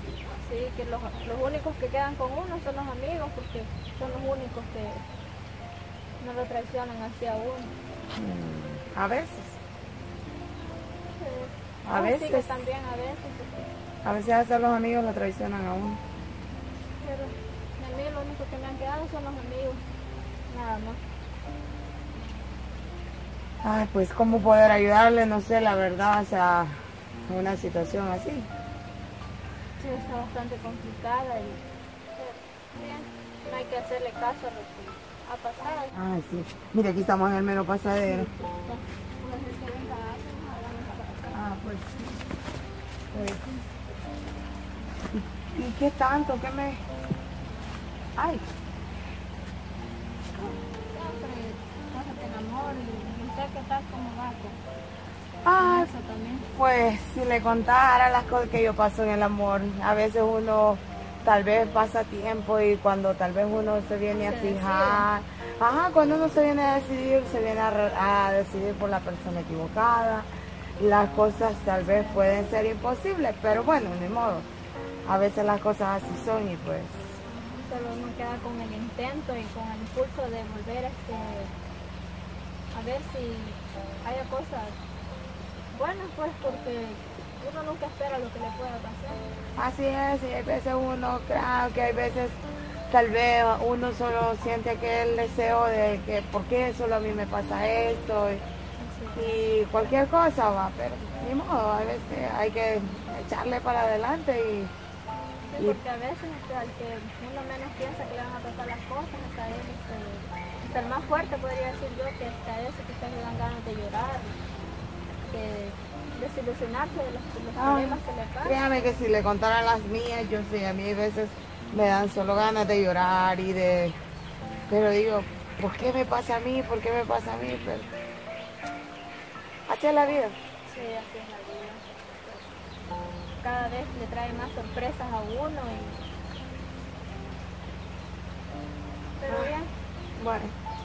Sí, que los, los únicos que quedan con uno son los amigos, porque son los únicos que no lo traicionan hacia uno. Mm, A veces, Sí. A sí, veces. que también a veces, porque- a veces hasta los amigos lo traicionan a uno. pero a mí lo único que me han quedado son los amigos, nada más. Ay, pues cómo poder ayudarle, no sé, la verdad, o sea, una situación así. Sí, está bastante complicada y bien, no hay que hacerle caso a lo que ha pasado. Ay, sí. Mira, aquí estamos en el mero pasadero. Que. Ah, pues sí. Pues. ¿Y, y qué tanto? ¿Qué me...? Ay, Siempre cosas de amor y no sé qué tal cómo va con ay, eso también. Pues si le contara las cosas que yo paso en el amor, a veces uno tal vez pasa tiempo y cuando tal vez uno se viene a fijar, ajá, cuando uno se viene a decidir, se viene a, a decidir por la persona equivocada, las cosas tal vez pueden ser imposibles, pero bueno, ni modo, a veces las cosas así son y pues, Solo uno queda con el intento y con el impulso de volver este, a ver si haya cosas buenas, pues, porque uno nunca espera lo que le pueda pasar. así es, y hay veces uno, claro que hay veces tal vez uno solo siente aquel deseo de que, ¿por qué solo a mí me pasa esto? Y, cualquier cosa va, pero ni modo, a veces hay que echarle para adelante y Sí, porque a veces al que uno menos piensa que le van a pasar las cosas, hasta él, este, hasta el más fuerte podría decir yo, que hasta ese que le dan ganas de llorar, desilusionarse de los, de los Ah, problemas que le pasan. créame que si le contara las mías, yo sé, a mí a veces me dan solo ganas de llorar y de, pero digo, ¿por qué me pasa a mí? ¿Por qué me pasa a mí? Pero así es la vida. Sí, así es la vida. Cada vez le trae más sorpresas a uno y... Pero bien, Bueno,